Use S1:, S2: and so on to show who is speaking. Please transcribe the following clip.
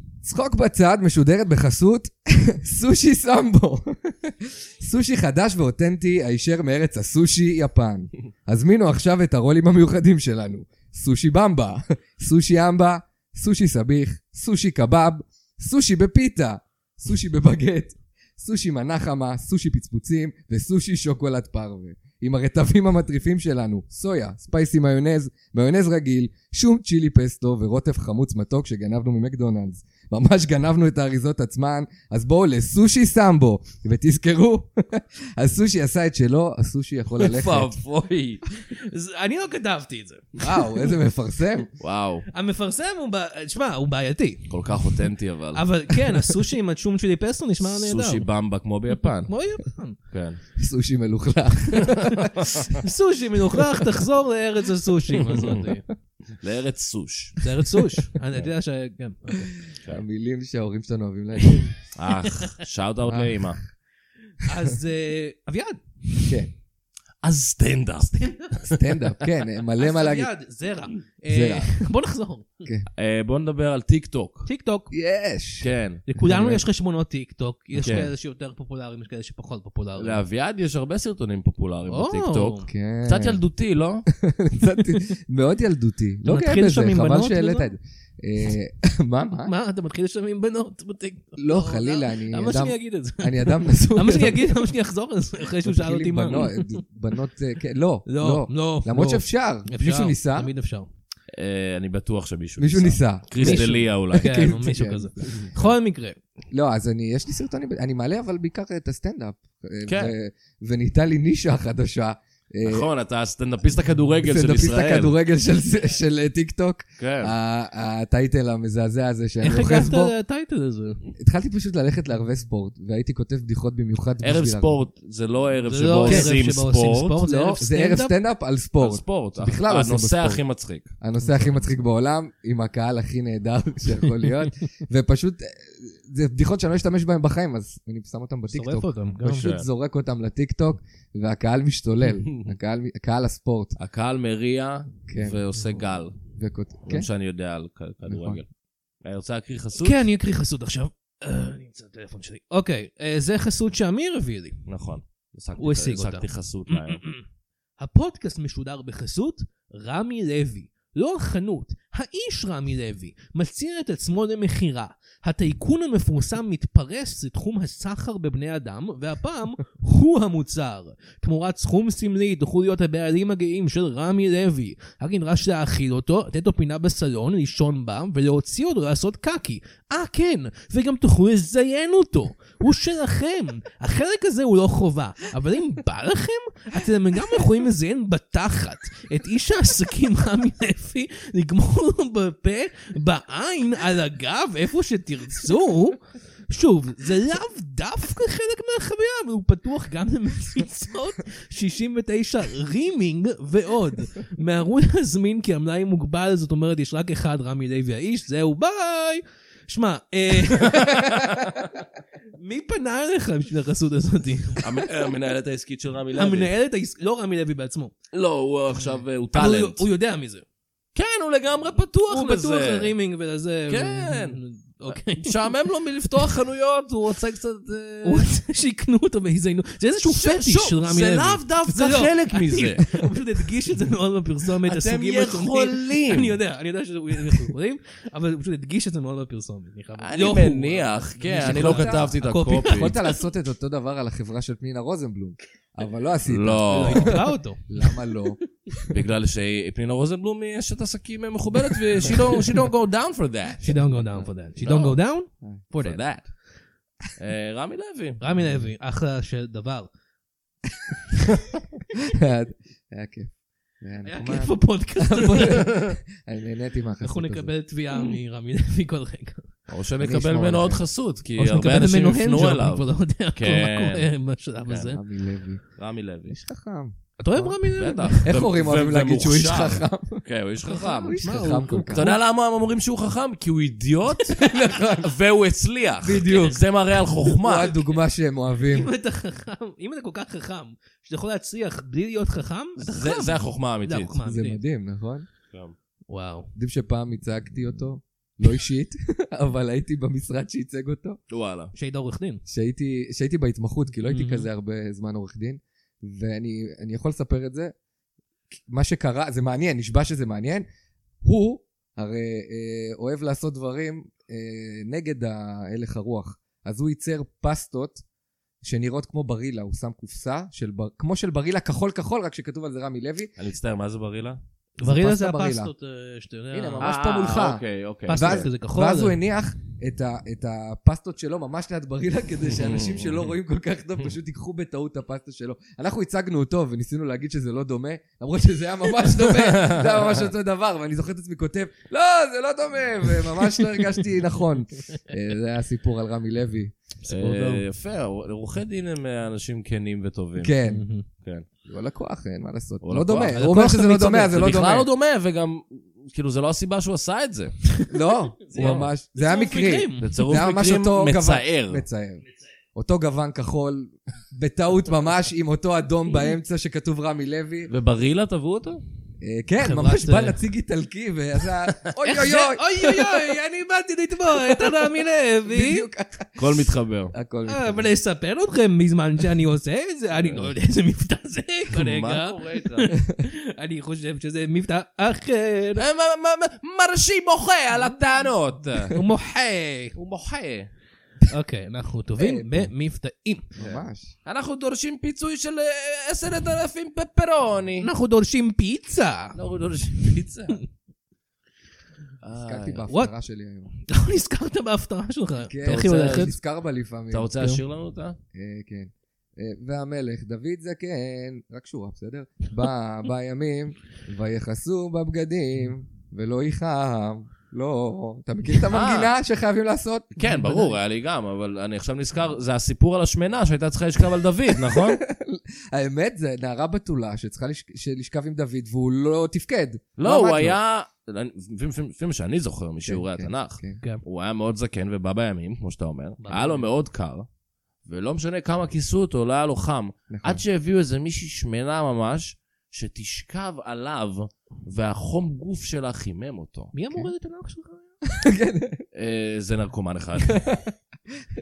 S1: צחוק בצד משודרת בחסות סושי סמבו. סושי חדש ואותנטי הישר מארץ הסושי, יפן. הזמינו עכשיו את הרולים המיוחדים שלנו. סושי במבה, סושי אמבה, סושי סביח, סושי קבב, סושי בפיתה, סושי בבגט, סושי מנחמה, סושי פצפוצים וסושי שוקולד פרווה. עם הרטבים המטריפים שלנו, סויה, ספייסי מיונז, מיונז רגיל, שום צ'ילי פסטו ורוטף חמוץ מתוק שגנבנו ממקדונלדס. ממש גנבנו את האריזות עצמן, אז בואו לסושי סמבו, ותזכרו, הסושי עשה את שלו, הסושי יכול ללכת.
S2: ואבוי.
S3: אז אני לא כתבתי את זה.
S1: וואו, איזה מפרסם.
S2: וואו,
S3: המפרסם הוא, ב- תשמע, הוא בעייתי.
S2: כל כך אותנטי אבל.
S3: אבל כן, הסושי עם הצ'ום שלי פסטו נשמע נהדר.
S2: סושי במבה כמו ביפן.
S3: כמו יפן.
S2: כן.
S1: סושי מלוכלך.
S3: סושי מלוכלך, תחזור לארץ הסושי. מה זאת?
S2: לארץ סוש.
S3: זה ארץ סוש. אני אתה יודע ש... כן. אוקיי.
S1: המילים שההורים שלנו אוהבים להגיד.
S2: אך, שאוט אאוט
S3: אה.
S2: לאמא.
S3: אז אה, אביעד.
S1: כן,
S2: אז סטנדאפ.
S1: סטנדאפ, כן, מלא
S3: אז
S1: מה להגיד.
S3: אביעד, זרע. אה,
S1: זרע.
S3: בוא נחזור.
S2: אה, בואו נדבר על טיק טוק.
S3: טיק טוק.
S1: יש.
S2: כן.
S3: לכולנו יש חשבונות טיק טוק. יש
S2: כן.
S3: כאלה שיותר פופולריים, יש כאלה שפחות פופולריים.
S1: לא.
S2: לאביעד יש הרבה סרטונים פופולריים
S3: או. אה.
S2: בטיק טוק.
S1: כן.
S2: קצת ילדותי, לא?
S1: קצת מאוד ילדותי. לא
S3: מתחיל
S1: גאה בזה,
S3: שם עם
S1: חבל
S3: בנות
S1: שהעלית
S3: וזה?
S1: את זה. אה, מה, מה?
S3: מה, אתה מתחיל לשלם עם בנות בטיק טוק.
S1: לא, חלילה, אני
S3: למה
S1: אדם-
S3: שאני אגיד את זה?
S1: אני אדם נשוי.
S3: למה שאני אגיד, למה שאני אחזור על זה אחרי שהוא שאל אותי מה?
S1: בנות, בנות, אה, כן, לא,
S3: לא,
S1: לא.
S3: לא.
S1: למרות
S3: לא.
S1: שאפשר.
S3: אפשר,
S1: מישהו ניסה?
S3: תמיד אפשר.
S2: אה, אני בטוח שמישהו
S1: מישהו ניסה.
S2: קריס
S3: מישהו.
S2: דליה אולי.
S3: כן, או מישהו
S1: כן.
S3: כזה. בכל מקרה,
S1: לא, אז אני, יש לי סרטונים, אני מעלה אבל בעיקר את הסטנדאפ. אה,
S2: כן.
S1: ו- וניתה לי נישה חדשה. אה,
S2: נכון, אתה הסטנדאפיסט הכדורגל של
S1: סטנדאפיסט
S2: ישראל.
S1: הכדורגל של- של אה, טיק טוק.
S2: כן.
S1: ה- הטייטל המזעזע הזה שאני
S3: איך
S1: אוחז
S3: הגעת
S1: בו.
S3: לטייטל הזה?
S1: התחלתי פשוט ללכת לערבי ספורט, והייתי כותב בדיחות במיוחד בשביל...
S2: ערב
S1: ערבי.
S2: ספורט זה לא ערב
S3: זה
S2: שבו
S3: לא ערב
S2: עושים
S3: שבו עושים
S2: ספורט.
S3: ספורט, זה
S1: לא,
S3: ערב
S1: זה ערב
S3: סטנדאפ?
S1: סטנדאפ על
S2: על
S1: ספורט.
S2: ספורט.
S3: לא
S1: בכלל עושים
S2: הנושא
S1: בספורט.
S2: הכי מצחיק.
S1: הנושא הכי מצחיק בעולם, עם הקהל הכי נהדר שיכול להיות, ופשוט, אה, זה בדיחות שאני לא אשתמש בהן בחיים, אז אני שם אותן
S3: שורף
S1: בטיקטוק.
S3: אותם. גם.
S2: כן.
S1: פשוט זורק אותם לטיקטוק, והקהל משתולל. הקהל- קהל הספורט,
S2: הקהל מריע
S1: כן.
S2: ועושה גל.
S1: וכות- כן?
S2: גם שאני יודע על כ- כדורגל. אני רוצה להקריא חסות?
S3: נכון. כן, אני אקריא חסות עכשיו. אה, אני אמצא את הטלפון שלי. אוקיי, אה, זה חסות שאמיר הביא לי.
S2: נכון. השגתי-
S3: הוא השיג אותה.
S2: השגתי חסות להם.
S3: הפודקאסט משודר בחסות רמי לוי. לא החנות, האיש רמי לוי, מציע את עצמו למכירה. הטייקון המפורסם מתפרס לתחום הסחר בבני אדם, והפעם הוא המוצר. תמורת סכום סמלי תוכלו להיות הבעלים הגאים של רמי לוי. רק נדרש להאכיל אותו, לתת לו פינה בסלון, לישון בה, ולהוציא אותו לעשות קקי. אה כן, וגם תוכלו לזיין אותו. הוא שלכם. החלק הזה הוא לא חובה, אבל אם בא לכם, אתם גם יכולים לזיין בתחת את איש העסקים רמי לוי, לגמור לו בפה, בעין, על הגב, איפה שתרצו. שוב, זה לאו דווקא חלק מהחוויה, אבל הוא פתוח גם למציצות 69 רימינג ועוד. מהרו להזמין כי המלאי מוגבל, זאת אומרת, יש רק אחד, רמי לוי האיש, זהו, ביי! שמע, אה, מי פנה אליך בשביל החסות הזאת?
S2: המ- המנהלת העסקית של רמי לוי.
S3: המנהלת, העס- לא רמי לוי בעצמו.
S2: לא, הוא עכשיו, אה, הוא
S3: אבל הוא-
S2: טאלנט.
S3: הוא יודע מי זה.
S2: כן, הוא לגמרי פתוח
S3: הוא
S2: לזה.
S3: בטוח לרימינג ולזה.
S2: כן.
S3: הוא- אוקיי.
S2: משעמם לו מלפתוח חנויות, הוא רוצה קצת... אה,
S3: הוא רוצה שיקנו אותו בהזדמנות. זה איזשהו
S2: ש-
S3: פטיש
S2: שוב,
S3: של רמי לוי.
S2: זה לאו
S3: זה
S2: דווקא
S3: לא.
S2: חלק מזה.
S3: הוא פשוט הדגיש את זה מאוד בפרסומת,
S2: אתם
S3: הסוגים השונים.
S2: יכולים.
S3: אני יודע, אני יודע שאתם יכולים, אבל הוא פשוט הדגיש את זה מאוד בפרסומת. אני חייב-
S2: אני
S3: לא הוא,
S2: מניח, כן, אני לא
S1: שיכולת-
S2: כתבתי את
S3: הקופי.
S2: הקופי.
S1: יכולת לעשות את אותו דבר על החברה של פנינה רוזנבלום, אבל לא עשית.
S2: לא,
S3: לא, היא טיפלה אותו.
S1: למה לא?
S2: בגלל שפנינה רוזנבלום היא אשת עסקים מכובדת, ו-she don't- she don't go down for that.
S3: She don't go down for that. She don't
S2: לא.
S3: go down
S2: for
S3: for that.
S2: that. אה, רמי לוי.
S3: רמי לוי, אחלה של דבר.
S1: היה כיף. היה
S3: היה
S1: נחמד.
S3: כיף בפודקאסט הזה.
S1: אני נהניתי מהחסות
S3: אנחנו
S1: הזאת.
S3: נקבל
S2: Mm.
S3: תביעה מרמי לוי כל רגע.
S2: או
S1: אני אשמור
S2: שנקבל ממנו עוד
S1: עליכם.
S2: חסות, כי
S3: או
S2: הרבה
S3: שנקבל
S2: אנשים
S3: ממנו
S2: יפנו
S3: הנג'וב, אני
S2: אליו.
S3: כבר לא יודע כבר
S2: כן.
S3: מה קורה בשלב
S2: כן.
S3: הזה.
S1: רמי לוי.
S2: רמי לוי.
S1: איש חכם.
S3: אתה אוהב רמי לוי?
S2: בטח.
S1: איך
S2: ו-
S1: הורים
S2: ו-
S1: אוהבים להגיד שהוא איש
S2: ומוכשר.
S1: חכם?
S2: כן, הוא איש חכם.
S1: הוא איש
S3: מה,
S1: חכם
S3: הוא-
S1: כל כך.
S2: אתה יודע למה הם אומרים שהוא חכם? כי הוא אידיוט, והוא הצליח.
S1: נכון. בדיוק.
S2: זה מראה על
S1: הוא
S2: חוכמה.
S1: הדוגמה שהם אוהבים.
S3: אם אתה חכם, אם אתה כל כך חכם, שאתה יכול להצליח בלי להיות חכם, אתה
S2: זה-
S3: חכם.
S2: זה החוכמה
S3: זה
S2: האמיתית.
S3: החוכמה
S1: נכון. זה
S3: האמיתית.
S1: מדהים, נכון?
S3: וואו.
S1: יודעים שפעם ייצגתי אותו? לא אישית, אבל הייתי במשרד שייצג אותו.
S2: וואלה.
S3: שהיית עורך דין.
S1: שהייתי, שהייתי בהתמחות, כי לא הייתי
S3: Mhm.
S1: כזה הרבה זמן עורך דין, ואני אני יכול לספר את זה. מה שקרה, זה מעניין, נשבע שזה מעניין. הוא הרי אה, אוהב לעשות דברים אה, נגד ה- הלך הרוח. אז הוא ייצר פסטות שנראות כמו ברילה, הוא שם קופסה, של בר, כמו של ברילה כחול כחול, רק שכתוב על זה רמי לוי.
S2: אני מצטער, מה זה ברילה?
S3: ברילה זה
S1: פסטה ברילה.
S3: הפסטות אה, שאתה יודע.
S1: הנה, כן, ממש
S2: אה,
S1: פה מולך.
S2: אוקיי, אוקיי.
S1: ואז-
S3: פסטות כזה כחול.
S1: ואז הוא
S3: זה-
S1: הניח את, ה, את הפסטות שלו ממש ליד ברילה, כדי שאנשים שלא רואים כל כך טוב פשוט ייקחו בטעות את הפסטה שלו. אנחנו הצגנו אותו וניסינו להגיד שזה לא דומה, למרות שזה היה ממש דומה, זה היה ממש אותו דבר, ואני זוכר את עצמי כותב, לא, זה לא דומה, וממש לא הרגשתי נכון. אה, זה היה סיפור על רמי לוי.
S3: סיפור
S2: אה,
S3: טוב.
S2: יפה, עורכי דין הם אה, אנשים כנים וטובים.
S1: כן,
S3: מהמם.
S1: הוא הלקוח, אין מה לעשות.
S2: הוא
S1: לא
S2: לקוח.
S1: דומה,
S2: הלקוח
S1: הוא אומר שזה
S2: תמיד
S1: לא דומה,
S2: צודק,
S1: אז זה לא דומה.
S2: בכלל לא דומה, וגם, כאילו, זה לא הסיבה שהוא עשה את זה.
S1: לא, הוא
S2: לא.
S1: ממש, זה היה
S3: צירוף
S1: מקרי.
S3: מקרים.
S2: זה צירוף
S1: זה היה ממש
S2: מקרים
S1: אותו גוון.
S2: מצער.
S1: מצער. אותו גוון כחול, בטעות ממש, עם אותו אדום באמצע שכתוב רמי לוי.
S2: וברילה תבעו אותו?
S1: אה, כן,
S3: חברת,
S1: ממש בא
S3: אה,
S1: נציג איטלקי, ועשה, אוי
S3: איך
S1: אוי
S3: זה?
S1: אוי,
S3: אוי אוי אוי, אני באתי לתבוע את הרמי לוי.
S1: בדיוק ככה.
S2: הכל מתחבר.
S1: הכל
S3: אה,
S1: מתחבר.
S3: אבל אספר לכם מזמן שאני עושה את זה, אני לא יודע איזה מבטא זה
S2: מה
S3: כרגע.
S2: קורה איתך?
S3: אני חושב שזה מבטא אחר.
S2: אה, מה- מה- מה- מרשי בוכה על הטענות.
S3: הוא מוחה.
S2: הוא בוכה.
S3: אוקיי, אנחנו טובים במבטאים.
S1: ממש.
S2: אנחנו דורשים פיצוי של אה, עשרת אלפים פפרוני.
S3: אנחנו דורשים פיצה.
S2: אנחנו דורשים אה, פיצה.
S1: נזכרתי
S3: אה,
S2: איי.
S1: בהפטרה שלי היום.
S3: לא נזכרת בהפטרה שלך.
S1: כן,
S3: איך היא
S2: רוצה-
S3: הולכת?
S1: נזכר בה לפעמים.
S2: אתה רוצה לשיר לנו אותה?
S1: אה, כן. אה, והמלך דוד זקן, רק שורה, בסדר? בא בימים, ויכסו בבגדים, ולא ייחם. לא, אתה מכיר
S3: אה.
S1: את המנגינה שחייבים לעשות?
S2: כן, ברור, היה לי גם, אבל אני עכשיו נזכר, זה הסיפור על השמנה שהייתה צריכה לשכב על דוד, נכון?
S1: האמת, זה נערה בתולה שצריכה לש... לשכב עם דוד והוא לא תפקד.
S2: לא, הוא
S1: עמד לו.
S2: היה, אני- לפי- לפי לפי מה שאני זוכר משיעורי
S1: כן,
S2: התנ"ך,
S1: כן.
S3: כן.
S2: הוא היה מאוד זקן ובא בימים, כמו שאתה אומר,
S3: בא
S2: היה לו
S3: בימים.
S2: מאוד קר, ולא משנה כמה כיסו אותו, לא היה לו חם.
S1: נכון.
S2: עד שהביאו איזה מישהי שמנה ממש, שתשכב עליו, והחום גוף שלה חימם אותו.
S3: מי המורה לתנ"ך שלך?
S2: אה, זה נרקומן אחד.